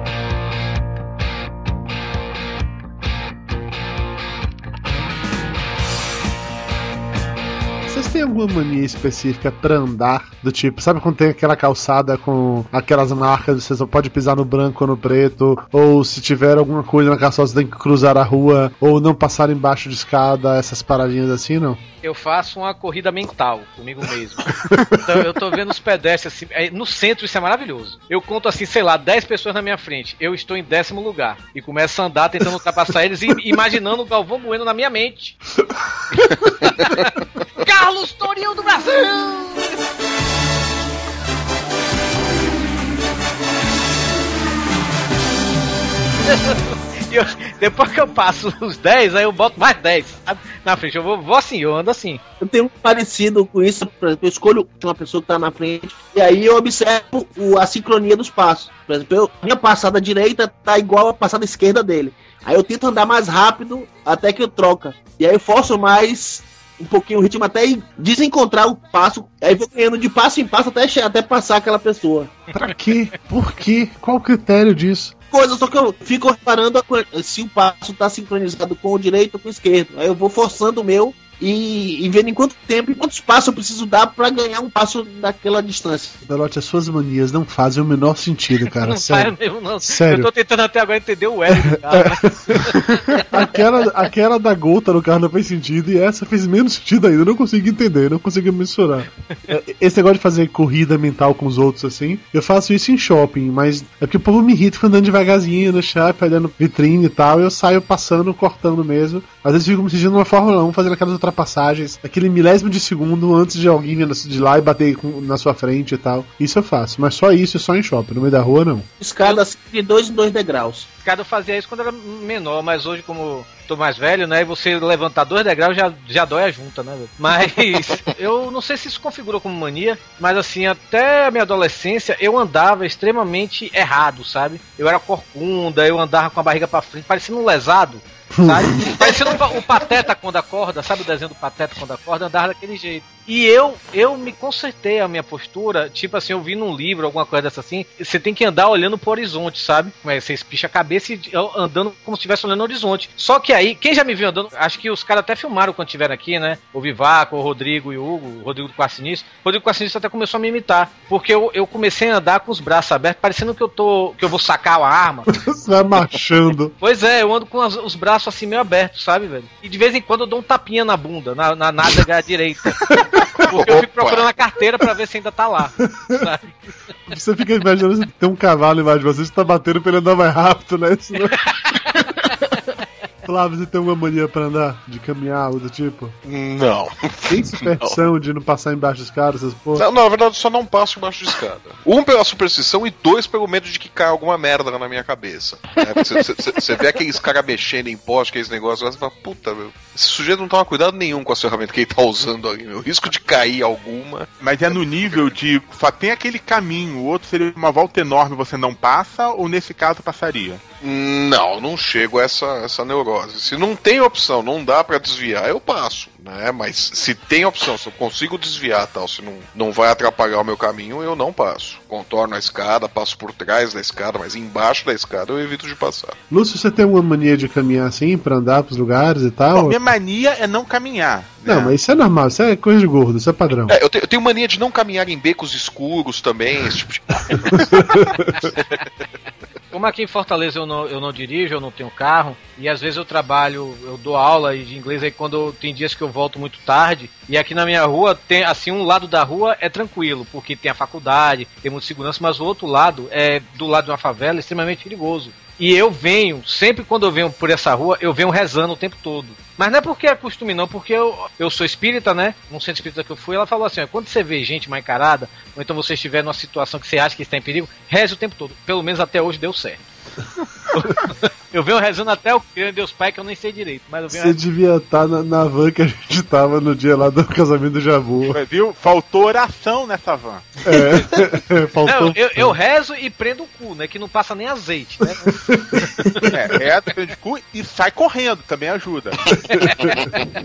alguma mania específica pra andar? Do tipo, sabe quando tem aquela calçada com aquelas marcas, você só pode pisar no branco ou no preto? Ou se tiver alguma coisa na calçada, você tem que cruzar a rua? Ou não passar embaixo de escada, essas paradinhas assim, não? Eu faço uma corrida mental comigo mesmo. Então eu tô vendo os pedestres assim. é, No centro isso é maravilhoso. Eu conto assim, sei lá, 10 pessoas na minha frente. Eu estou em décimo lugar. E começo a andar tentando ultrapassar eles e imaginando o Galvão Bueno na minha mente. Carlos Torinho do Brasil! Eu- depois que eu passo os 10, aí eu boto mais 10 sabe? na frente. Eu vou, vou assim, eu ando assim. Eu tenho um parecido com isso, por exemplo, eu escolho uma pessoa que tá na frente e aí eu observo o- a sincronia dos passos. Por exemplo, eu, minha passada direita tá igual a passada esquerda dele. Aí eu tento andar mais rápido até que eu troca. E aí eu forço mais um pouquinho o ritmo até desencontrar o passo. Aí vou ganhando de passo em passo até, até passar aquela pessoa. Pra quê? Por quê? Qual o critério disso? Coisa, só que eu fico reparando se o passo tá sincronizado com o direito ou com o esquerdo. Aí eu vou forçando o meu e, e vendo em quanto tempo, em quantos passos eu preciso dar pra ganhar um passo daquela distância. Belote, as suas manias não fazem o menor sentido, cara. não sério. faz mesmo, não. Sério. Eu tô tentando até agora entender o L do cara. Aquela, aquela da gota no carro não fez sentido e essa fez menos sentido ainda. Eu não consegui entender, não consegui mensurar. É, Esse negócio de fazer corrida mental com os outros assim, eu faço isso em shopping, mas é porque o povo me irrita andando devagarzinho no shopping, olhando vitrine e tal, e eu saio passando, cortando mesmo. Às vezes fico me sentindo numa Fórmula 1 fazendo aquelas ultrapassagens, aquele milésimo de segundo antes de alguém vir de lá e bater com- na sua frente e tal. Isso eu faço, mas só isso, só em shopping, no meio da rua não. Escada de dois em dois degraus. Cara, eu fazia isso quando era menor, mas hoje, como tô mais velho, né? E você levantar dois degraus já, já dói a junta, né? Mas eu não sei se isso configura como mania, mas assim, até a minha adolescência eu andava extremamente errado, sabe? Eu era corcunda, eu andava com a barriga pra frente, parecendo um lesado. Sabe? Parecendo o pa- o Pateta quando acorda, sabe o desenho do Pateta quando acorda? Andava daquele jeito. E eu eu me consertei a minha postura, tipo assim, eu vi num livro, alguma coisa dessa assim, você tem que andar olhando pro horizonte, sabe? Como você espicha a cabeça e andando como se estivesse olhando no horizonte. Só que aí, quem já me viu andando, acho que os caras até filmaram quando estiveram aqui, né? O Vivaco, o Rodrigo e o Hugo, o Rodrigo do Quarcinista. O Rodrigo do até começou a me imitar, porque eu, eu comecei a andar com os braços abertos, parecendo que eu tô, que eu vou sacar a arma. Você vai marchando. Pois é, eu ando com as- os braços assim meio abertos, sabe, velho? E de vez em quando eu dou um tapinha na bunda, na, na nádega direita. Porque eu fico procurando a carteira pra ver se ainda tá lá. Sabe? Você fica imaginando se tem um cavalo embaixo de você, você tá batendo pra ele andar mais rápido, né? Senão... Flávio, você tem uma mania pra andar? De caminhar, algo do tipo? Não. Tem superstição de não passar embaixo dos caras, essas porra? Não, na verdade, eu só não passo embaixo de escada. Um pela superstição e dois pelo medo de que caia alguma merda na minha cabeça. É, Você você vê aqueles caras mexendo em poste, aqueles negócios lá, você fala, puta, meu, esse sujeito não toma cuidado nenhum com as ferramentas que ele tá usando ali, meu. Risco de cair alguma. Mas é no nível de só tem aquele caminho, o outro seria uma volta enorme, você não passa, ou nesse caso passaria? Não, não chego a essa, essa neurose. Se não tem opção, não dá pra desviar, eu passo, né? Mas se tem opção, se eu consigo desviar tal, se não, não vai atrapalhar o meu caminho, eu não passo. Contorno a escada, passo por trás da escada, mas embaixo da escada eu evito de passar. Lúcio, você tem uma mania de caminhar assim, pra andar pros lugares e tal? Bom, minha mania é não caminhar. né? Não, mas isso é normal, isso é coisa de gordo, isso é padrão. É, eu, te- eu tenho mania de não caminhar em becos escuros também, esse tipo de Como aqui em Fortaleza eu não, eu não dirijo, eu não tenho carro, e às vezes eu trabalho, eu dou aula de inglês aí quando tem dias que eu volto muito tarde, e aqui na minha rua tem, assim, um lado da rua é tranquilo, porque tem a faculdade, tem muita segurança, mas o outro lado é do lado de uma favela extremamente perigoso. E eu venho, sempre quando eu venho por essa rua, eu venho rezando o tempo todo. Mas não é porque é costume, não, porque eu, eu sou espírita, né? Num centro espírita que eu fui, ela falou assim: quando você vê gente mal encarada, ou então você estiver numa situação que você acha que está em perigo, reze o tempo todo. Pelo menos até hoje deu certo. eu venho rezando até o grande Deus Pai, que eu nem sei direito, mas eu venho Você devia estar na, na van que a gente tava no dia lá do casamento do Jabu. Viu? Faltou oração nessa van. É, faltou. Não, eu, eu rezo e prendo o cu, né? Que não passa nem azeite, né? É, é prende o cu e sai correndo, também ajuda.